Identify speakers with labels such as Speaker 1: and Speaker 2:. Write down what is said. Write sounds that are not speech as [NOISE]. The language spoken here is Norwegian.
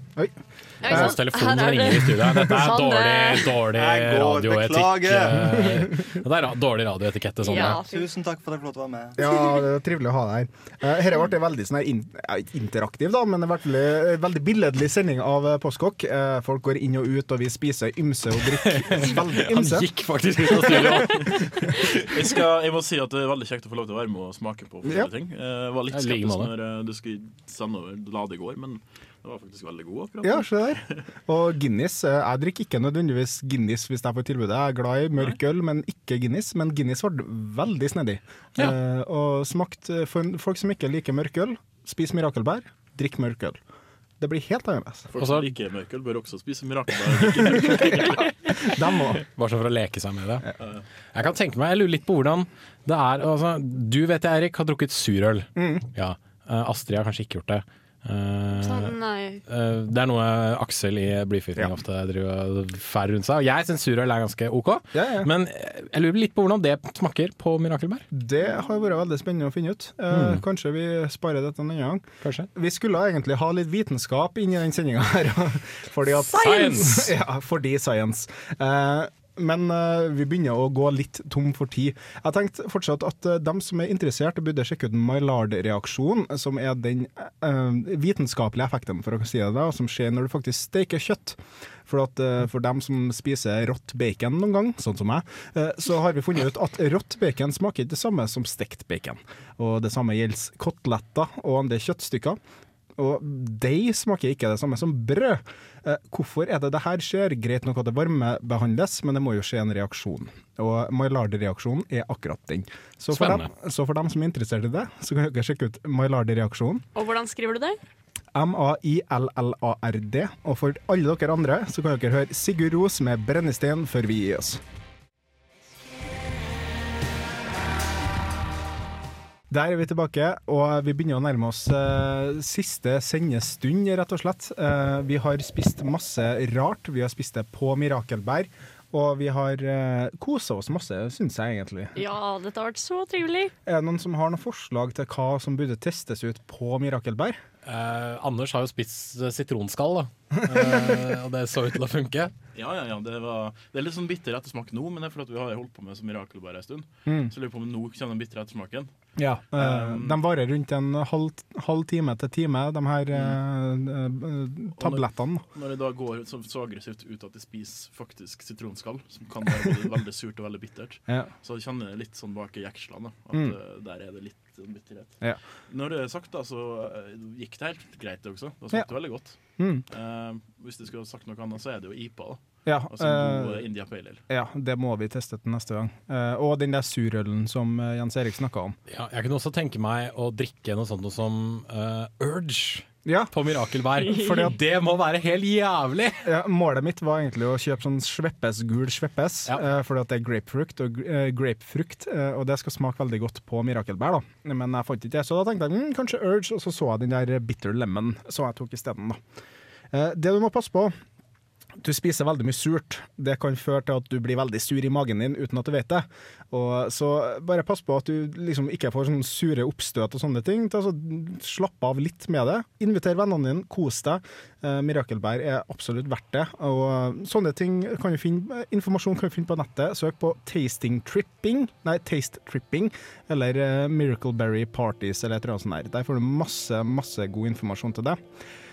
Speaker 1: Oi.
Speaker 2: Det er sånn telefonen som ringer i studio. Dette er dårlig, dårlig
Speaker 3: Jeg går,
Speaker 2: radioetikk.
Speaker 3: beklager.
Speaker 2: eh, Dette er ra- dårlig radioetikette, sånn.
Speaker 3: Ja,
Speaker 2: Ja.
Speaker 3: Tusen takk for at jeg fikk lov til å være med.
Speaker 1: Ja, det var trivelig å ha deg her. Eh, Dette ble en veldig sånn her in ja, ikke interaktiv, da, men en veldig, veldig billedlig sending av eh, Postkokk. Eh, Folk går inn og ut, og vi spiser ymse og [LAUGHS] drikker veldig
Speaker 2: Han
Speaker 1: ymse.
Speaker 2: gikk faktisk ut av studio.
Speaker 4: jeg, skal, jeg må si at det er veldig kjekt å få lov til å være med og smake på forskjellige
Speaker 1: Ja.
Speaker 4: ting. Eh, Jeg var litt
Speaker 2: Jeg liker
Speaker 4: skeptisk
Speaker 2: med
Speaker 4: når eh, du skulle sende over Lade i går, men det var faktisk veldig god akkurat.
Speaker 1: Ja, se der. Og Guinness. eh, Jeg drikker ikke nødvendigvis Guinness hvis jeg får tilbudet. Jeg er glad i mørk øl, men ikke Guinness. Men Guinness ble veldig snedig. Eh, og smakt eh, for en- folk som ikke liker mørk øl, spis mirakelbær, drikk mørk øl. Det blir helt annerledes.
Speaker 4: Folk som liker mørkel, bør også spise mirakelbær. [LAUGHS]
Speaker 1: Dem òg.
Speaker 2: Bare sånn for å leke seg med det. Jeg kan tenke meg, jeg lurer litt på hvordan det er altså, Du vet jeg, Erik, har drukket surøl.
Speaker 3: Mm.
Speaker 2: Ja. Eh, Astrid har kanskje ikke gjort det. Eh,
Speaker 5: Sånn, nei.
Speaker 2: eh, det er noe Aksel i Blyforgiftning ofte driver og fær rundt seg. Og jeg syns surøl er ganske OK, men eh, jeg lurer litt på hvordan det smaker på mirakelbær.
Speaker 1: Det har vært veldig spennende å finne ut. Eh, Kanskje vi sparer dette en annen gang. Vi skulle egentlig ha litt vitenskap inn i den sendinga her. [LAUGHS] Fordi at,
Speaker 2: Science!
Speaker 1: Ja, fordi science. Eh, Men eh, vi begynner å gå litt tom for tid. Jeg tenkte fortsatt at eh, dem som er interessert, burde sjekke ut Maillard-reaksjonen, som er den eh, vitenskapelige effekten, for å si det da, som skjer når du faktisk steker kjøtt. For, at, eh, for dem som spiser rått bacon noen gang, sånn som meg, eh, så har vi funnet ut at rått bacon smaker ikke det samme som stekt bacon. Og det samme gjelder koteletter og andre kjøttstykker. Og deig smaker ikke det samme som brød. Eh, hvorfor er det det her skjer? Greit nok at det varmebehandles, men det må jo skje en reaksjon. Og Maillard-reaksjonen er akkurat den. Så for, dem,
Speaker 5: Spennende.
Speaker 1: så for dem som er interessert i det, så kan dere sjekke ut Maillard-reaksjonen.
Speaker 5: Og hvordan skriver du det?
Speaker 1: M-a-i-l-l-a-r-d. Og for alle dere andre så kan dere høre Sigurd Ros med 'Brennestein' før vi gir oss. Der er vi tilbake, og vi begynner å nærme oss eh, siste sendestund, rett og slett. Eh, vi har spist masse rart. Vi har spist det på mirakelbær. Og vi har uh, kosa oss masse, syns jeg egentlig.
Speaker 5: Ja, dette har vært så trivelig.
Speaker 1: Er det noen som har noen forslag til hva som burde testes ut på mirakelbær?
Speaker 2: Anders har jo spist eh, sitronskall, da. Eh, og det så ut til å funke.
Speaker 4: Ja, ja, ja. Det, var, det er litt sånn bitter ettersmak nå, men det er fordi at vi har holdt på med som mirakel bare en stund.
Speaker 1: Mm.
Speaker 4: Så jeg lurer på om nå kommer den bitre ettersmaken.
Speaker 1: Ja, eh, de varer rundt en halv, halv time til time, de her eh, eh, tablettene.
Speaker 4: Når det da går så, så aggressivt ut at de spiser faktisk sitronskall, som kan være
Speaker 1: [LAUGHS]
Speaker 4: både veldig surt og veldig bittert,
Speaker 1: Ja.
Speaker 4: så kjenner jeg litt sånn bak i jekslene at
Speaker 1: Mm.
Speaker 4: eh, der er det litt sånn bitterhet.
Speaker 1: Ja.
Speaker 4: Når det er sagt, da, så eh, gikk det helt greit, det også. Det smakte veldig godt.
Speaker 1: Mm.
Speaker 4: Eh, hvis du skulle ha sagt noe annet, så er det jo IPA. da.
Speaker 1: Ja,
Speaker 4: altså en god
Speaker 1: eh,
Speaker 4: eh, India Pale Ale.
Speaker 1: Ja, det må vi teste til neste gang. Eh, og den der surølen som eh, Jens Erik snakka om.
Speaker 2: Ja, jeg kunne også tenke meg å drikke noe sånt noe som eh, Urge på Mirakelbær.
Speaker 1: Fordi at-
Speaker 2: det må være helt jævlig!
Speaker 1: Ja, målet mitt var egentlig å kjøpe sånn sveppes, gul sveppes, eh, fordi at det er grapefrukt, og, gr- eh, grapefrukt eh, og det skal smake veldig godt på mirakelbær. da. Men jeg fant ikke det, så da tenkte jeg mm, kanskje Urge, og så så jeg den der bitter lemon som jeg tok isteden. da. Eh, det du må passe på du spiser veldig mye surt. Det kan føre til at du blir veldig sur i magen din uten at du vet det. Og så bare pass på at du liksom ikke får sånne sure oppstøt og sånne ting. Ta så slapp av litt med det. Inviter vennene dine, kos deg. Eh, mirakelbær er absolutt verdt det. Og eh, sånne ting kan du finne, eh, informasjon kan du finne på nettet. Søk på Tasting Tripping, nei Taste Tripping, eller eh, Miracleberry Parties eller et eller annet sånt der. Der får du masse, masse god informasjon til det.